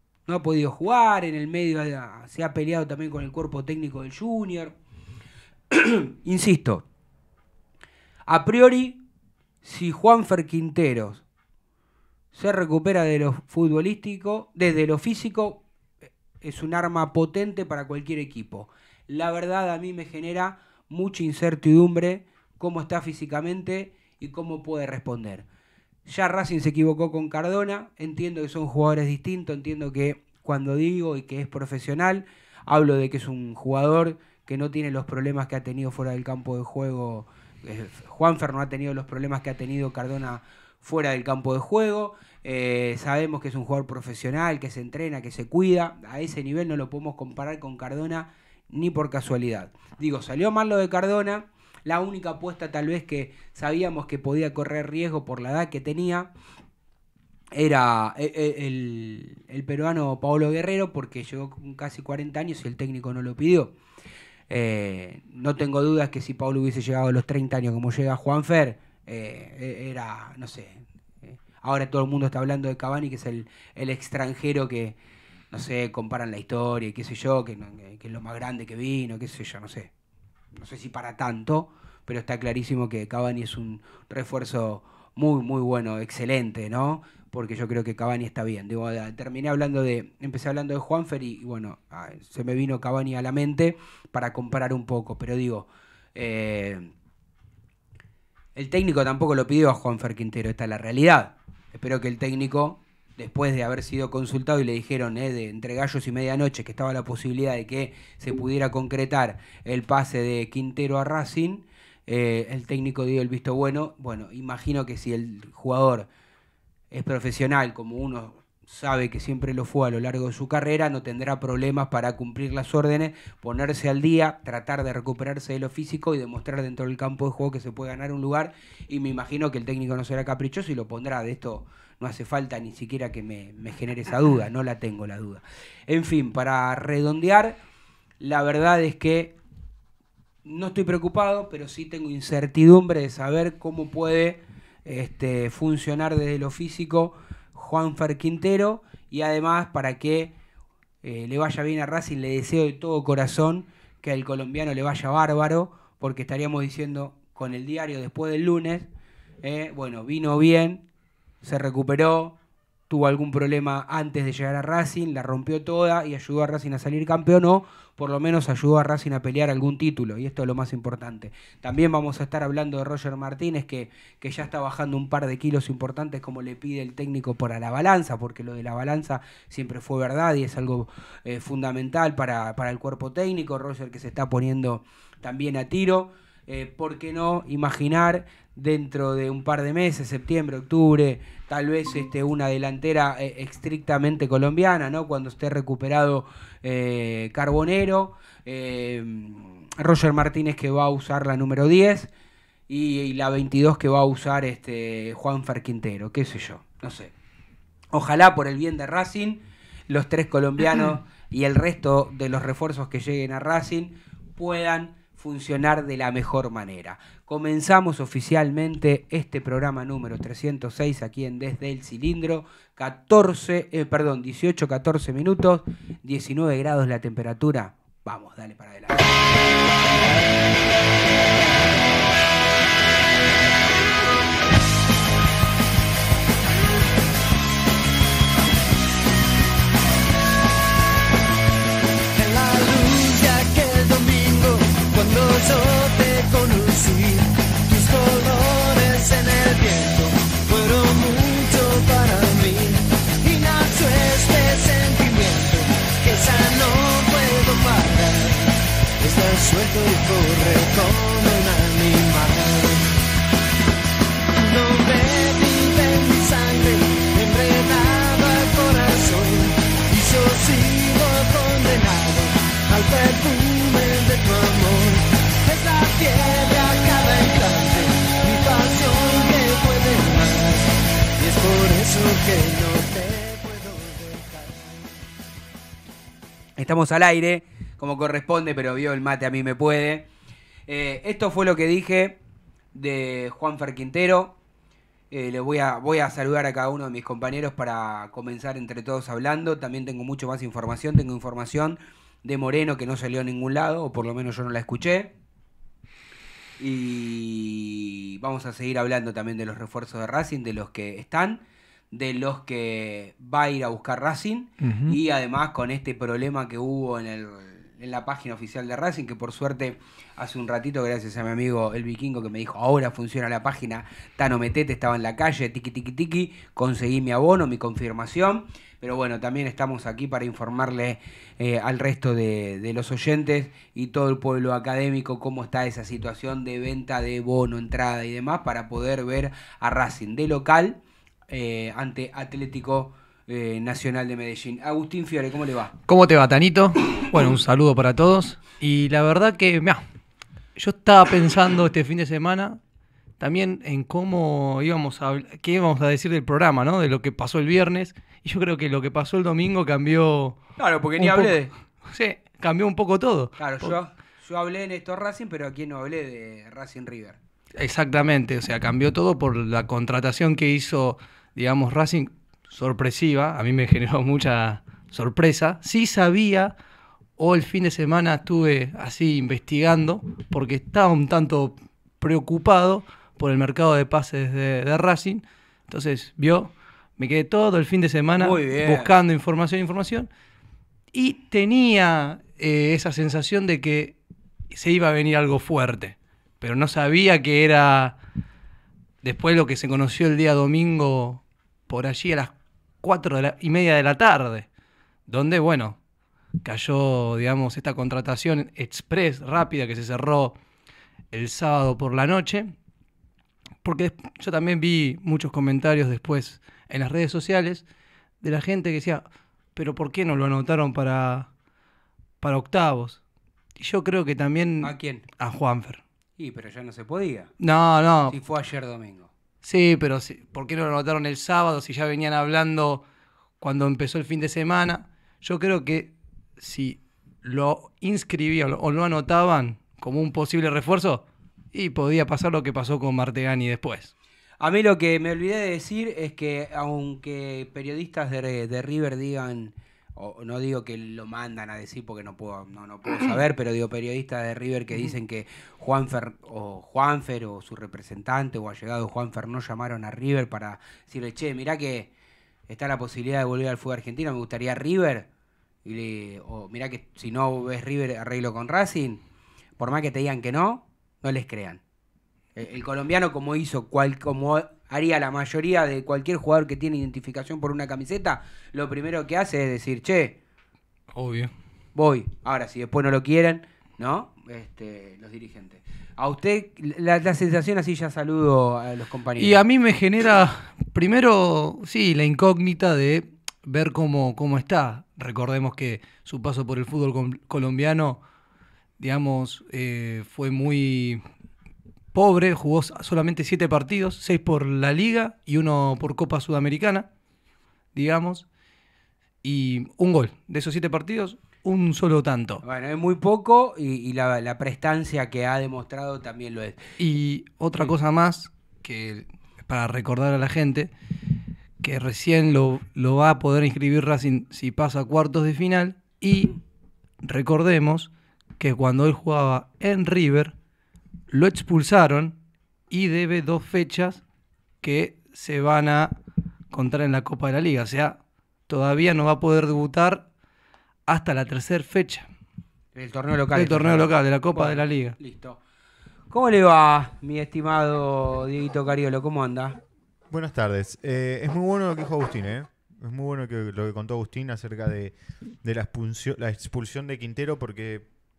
no ha podido jugar, en el medio se ha peleado también con el cuerpo técnico del Junior. Insisto, a priori, si Juanfer Quinteros se recupera de lo futbolístico, desde lo físico, es un arma potente para cualquier equipo. La verdad a mí me genera mucha incertidumbre cómo está físicamente y cómo puede responder. Ya Racing se equivocó con Cardona, entiendo que son jugadores distintos, entiendo que cuando digo y que es profesional, hablo de que es un jugador que no tiene los problemas que ha tenido fuera del campo de juego. Eh, Juanfer no ha tenido los problemas que ha tenido Cardona fuera del campo de juego. Eh, sabemos que es un jugador profesional, que se entrena, que se cuida. A ese nivel no lo podemos comparar con Cardona ni por casualidad. Digo, salió mal lo de Cardona, la única apuesta tal vez que sabíamos que podía correr riesgo por la edad que tenía era eh, eh, el, peruano Paolo Guerrero porque llegó con casi 40 años y el técnico no lo pidió. No tengo dudas que si Paolo hubiese llegado a los 30 años como llega Juanfer, eh, era, no sé, ahora todo el mundo está hablando de Cavani, que es el, extranjero que, no sé, comparan la historia y qué sé yo, que, que es lo más grande que vino, qué sé yo, no sé no sé si para tanto, pero está clarísimo que Cavani es un refuerzo muy, muy bueno, excelente, ¿no? Porque yo creo que Cavani está bien. Digo, terminé hablando de, empecé hablando de Juanfer y, bueno, ah, se me vino Cavani a la mente para comparar un poco, pero digo, eh, el técnico tampoco lo pidió a Juanfer Quintero, esta es la realidad. Espero que el técnico después de haber sido consultado y le dijeron eh, de entre gallos y medianoche que estaba la posibilidad de que se pudiera concretar el pase de Quintero a Racing, eh, el técnico dio el visto bueno. Bueno, imagino que si el jugador es profesional, como uno sabe que siempre lo fue a lo largo de su carrera, no tendrá problemas para cumplir las órdenes, ponerse al día, tratar de recuperarse de lo físico y demostrar dentro del campo de juego que se puede ganar un lugar. Y me imagino que el técnico no será caprichoso y lo pondrá. De esto no hace falta ni siquiera que me, me genere esa duda, no la tengo la duda. En fin, para redondear, la verdad es que no estoy preocupado, pero sí tengo incertidumbre de saber cómo puede este, funcionar desde lo físico Juanfer Quintero y además para que eh, le vaya bien a Racing, le deseo de todo corazón que al colombiano le vaya bárbaro, porque estaríamos diciendo con el diario después del lunes, eh, bueno, vino bien, se recuperó, tuvo algún problema antes de llegar a Racing, la rompió toda y ayudó a Racing a salir campeón o por lo menos ayudó a Racing a pelear algún título y esto es lo más importante. También vamos a estar hablando de Roger Martínez que, que ya está bajando un par de kilos importantes como le pide el técnico para la balanza, porque lo de la balanza siempre fue verdad y es algo eh, fundamental para, para el cuerpo técnico. Roger que se está poniendo también a tiro. Eh, ¿por qué no imaginar dentro de un par de meses, septiembre, octubre, tal vez este, una delantera eh, estrictamente colombiana, ¿no? Cuando esté recuperado eh, Carbonero, eh, Roger Martínez que va a usar la número 10 y, y la 22 que va a usar este, Juan Quintero, qué sé yo, no sé. Ojalá por el bien de Racing, los tres colombianos y el resto de los refuerzos que lleguen a Racing puedan funcionar de la mejor manera. Comenzamos oficialmente este programa número 306 aquí en Desde el Cilindro. 14, eh, perdón, 18, 14 minutos, 19 grados la temperatura. Vamos, dale para adelante. Suelto y corre como un animal. Me vive mi sangre, enredado al corazón. Y yo sigo condenado al perfume de tu amor. Es la fiebre a cada instante, mi pasión que puede más. Y es por eso que no te puedo dejar. Estamos al aire, como corresponde, pero vio el mate a mí me puede. Eh, esto fue lo que dije de Juan Quintero. Eh, le voy a, voy a saludar a cada uno de mis compañeros para comenzar entre todos hablando. También tengo mucho más información. Tengo información de Moreno que no salió a ningún lado, o por lo menos yo no la escuché. Y vamos a seguir hablando también de los refuerzos de Racing, de los que están, de los que va a ir a buscar Racing y además con este problema que hubo en, el, en la página oficial de Racing, que por suerte hace un ratito, gracias a mi amigo El Vikingo que me dijo, ahora funciona la página, Tano Metete estaba en la calle, tiki tiki tiki, conseguí mi abono, mi confirmación, pero bueno, también estamos aquí para informarle eh, al resto de, los oyentes y todo el pueblo académico cómo está esa situación de venta de bono, entrada y demás para poder ver a Racing de local eh, ante Atlético eh, Nacional de Medellín. Agustín Fiore, ¿cómo le va? ¿Cómo te va, Tanito? Bueno, un saludo para todos. Y la verdad que, mira, yo estaba pensando este fin de semana también en cómo íbamos a, qué íbamos a decir del programa, ¿no? De lo que pasó el viernes. Y yo creo que lo que pasó el domingo cambió. Claro, porque ni hablé de... Sí, cambió un poco todo. Claro, Por- yo, yo hablé en esto Racing, pero aquí no hablé de Racing River. Exactamente, o sea, cambió todo por la contratación que hizo, digamos, Racing sorpresiva. A mí me generó mucha sorpresa. Sí sabía, o el fin de semana estuve así investigando, porque estaba un tanto preocupado por el mercado de pases de, de Racing. Entonces, vio, me quedé todo el fin de semana buscando información, información. Y tenía eh, esa sensación de que se iba a venir algo fuerte, pero no sabía que era después lo que se conoció el día domingo por allí a las 4 de la- y media de la tarde, donde, bueno, cayó, digamos, esta contratación express, rápida, que se cerró el sábado por la noche, porque yo también vi muchos comentarios después en las redes sociales de la gente que decía, pero ¿por qué no lo anotaron para, para octavos? Y yo creo que también ¿A quién? a Juanfer. Y pero ya no se podía. No, no. Si fue ayer domingo. Sí, pero ¿por qué no lo anotaron el sábado si ya venían hablando cuando empezó el fin de semana? Yo creo que si lo inscribían o lo anotaban como un posible refuerzo, y podía pasar lo que pasó con Martegani después. A mí lo que me olvidé de decir es que aunque periodistas de, de River digan, o no digo que lo mandan a decir porque no puedo, no, no puedo saber, pero digo periodistas de River que dicen que Juanfer o Juanfer o su representante o allegado Juanfer no llamaron a River para decirle, che, mirá que está la posibilidad de volver al fútbol argentino, me gustaría River. Y le- o mirá que si no ves River arreglo con Racing, por más que te digan que no, no les crean. El, el colombiano como hizo, cual, como haría la mayoría de cualquier jugador que tiene identificación por una camiseta, lo primero que hace es decir, che, Obvio. voy. Ahora, si después no lo quieren, ¿no? este, los dirigentes. A usted, la, la sensación así ya saludo a los compañeros. Y a mí me genera, primero, sí, la incógnita de ver cómo, cómo está. Recordemos que su paso por el fútbol col- colombiano, digamos, eh, fue muy pobre, jugó solamente siete partidos, seis por la Liga y uno por Copa Sudamericana, digamos, y un gol. De esos siete partidos, un solo tanto. Bueno, es muy poco y, y la, la prestancia que ha demostrado también lo es. Y otra cosa más, que para recordar a la gente, que recién lo, lo va a poder inscribir Racing si pasa a cuartos de final. Y recordemos que cuando él jugaba en River, lo expulsaron y debe dos fechas que se van a contar en la Copa de la Liga. O sea, todavía no va a poder debutar hasta la tercera fecha El torneo local. del torneo local, de la Copa de la Liga. Listo. ¿Cómo le va, mi estimado Dieguito Cariolo? ¿Cómo anda? Buenas tardes. Eh, es muy bueno lo que dijo Agustín, ¿eh? Es muy bueno que, lo que contó Agustín acerca de, de la, expulsión, la expulsión de Quintero porque